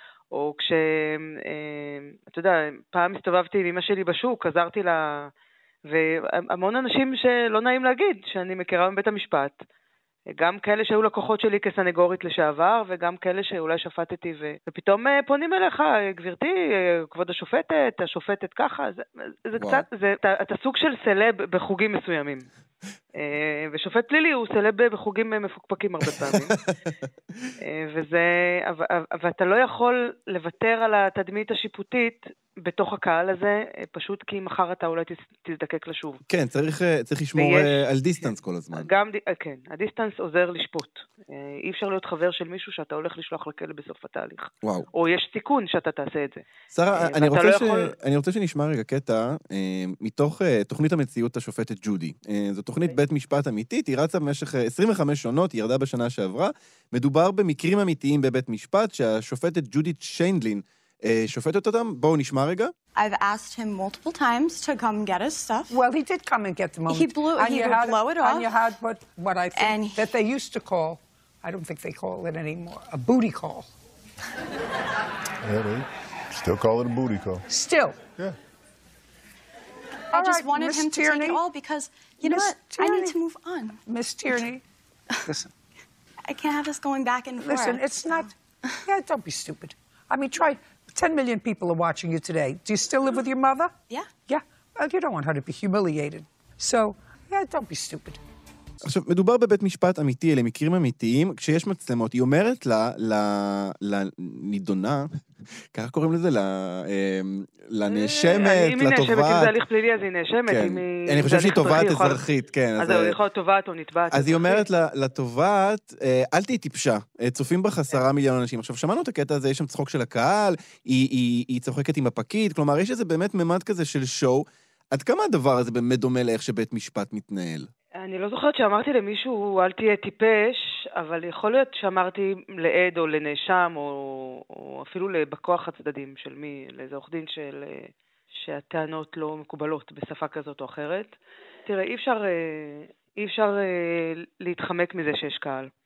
או כש... אה, אתה יודע, פעם הסתובבתי עם אמא שלי בשוק, עזרתי לה, והמון אנשים שלא נעים להגיד, שאני מכירה מבית המשפט, גם כאלה שהיו לקוחות שלי כסנגורית לשעבר, וגם כאלה שאולי שפטתי, ו... ופתאום אה, פונים אליך, "אה, גברתי, אה, כבוד השופטת, השופטת ככה, זה, זה וואו. קצת, זה, אתה, אתה סוג של סלב בחוגים מסוימים. אה, ושופט פלילי הוא סלב בחוגים מפוקפקים הרבה פעמים. אה, וזה, ואתה לא יכול לוותר על התדמית השיפוטית בתוך הקהל הזה, אה, פשוט כי מחר אתה אולי תז- תזדקק לשוב. כן, צריך צריך לשמור ויש- על דיסטנס כל הזמן. גם, כן, הדיסטנס עוזר לשפוט. אי אפשר להיות חבר של מישהו שאתה הולך לשלוח לכלא בסוף התהליך. וואו. או יש סיכון שאתה תעשה את זה. שרה, אני רוצה לא ש- יכול- אני רוצה שנשמע רגע קטע מתוך תוכנית המציאות השופטת ג'ודי. זו תוכנית אוקיי. בית משפט אמיתית, היא רצה במשך אה, 25 עונות, היא ירדה בשנה שעברה. מדובר במקרים אמיתיים בבית משפט, שהשופטת ג'ודית שיינדלין אה, שופטת אותם. בואו נשמע רגע. I've asked him multiple times to come get his stuff. Well, he did come and get the moment. He blew- And he you would had, blow it And off. you had what, what I think And- that they used to call, I don't think they call it anymore, a booty call. Yeah, they still call it a booty call. Still. Yeah. I All just right, wanted Miss him to take Tierney. it all because, you know Miss what? I need to move on. Miss Tierney, listen, I can't have this going back and forth. listen, it's not, yeah, don't be stupid. I mean, try, 10 million people are watching you today. Do you still live with mm. your mother? Yeah. Yeah. Well, you don't want her to be humiliated. So, yeah, don't be stupid. עכשיו, מדובר בבית משפט אמיתי, אלה מקרים אמיתיים, כשיש מצלמות. היא אומרת לה, לנידונה, ככה קוראים לזה? אמ, לנאשמת, אה, אם היא נאשמת, אם לתובעת. זה הליך פלילי אז היא נאשמת. כן. היא- אני חושב שהיא תובעת אזרחי, יכולה- אזרחית, כן. אז אה, זהו, יכול להיות תובעת או נתבעת. אז היא. אומרת לתובעת, אה, אל תהיי טיפשה, אה, צופים בך עשרה מיליון אנשים. עכשיו, שמענו את הקטע הזה, יש שם צחוק של הקהל, היא, היא, היא צוחקת עם הפקיד, כלומר, יש איזה באמת ממד כזה של שואו. עד כמה הדבר הזה באמת דומה לאיך שבית משפט מתנהל? אני לא זוכרת שאמרתי למישהו, אל תהיה טיפש, אבל יכול להיות שאמרתי לעד או לנאשם, או, או אפילו לבא כוח הצדדים של מי, לאיזה עורך דין של, שהטענות לא מקובלות בשפה כזאת או אחרת. תראה, אי אפשר, אה, אי אפשר אה, להתחמק מזה שיש קהל.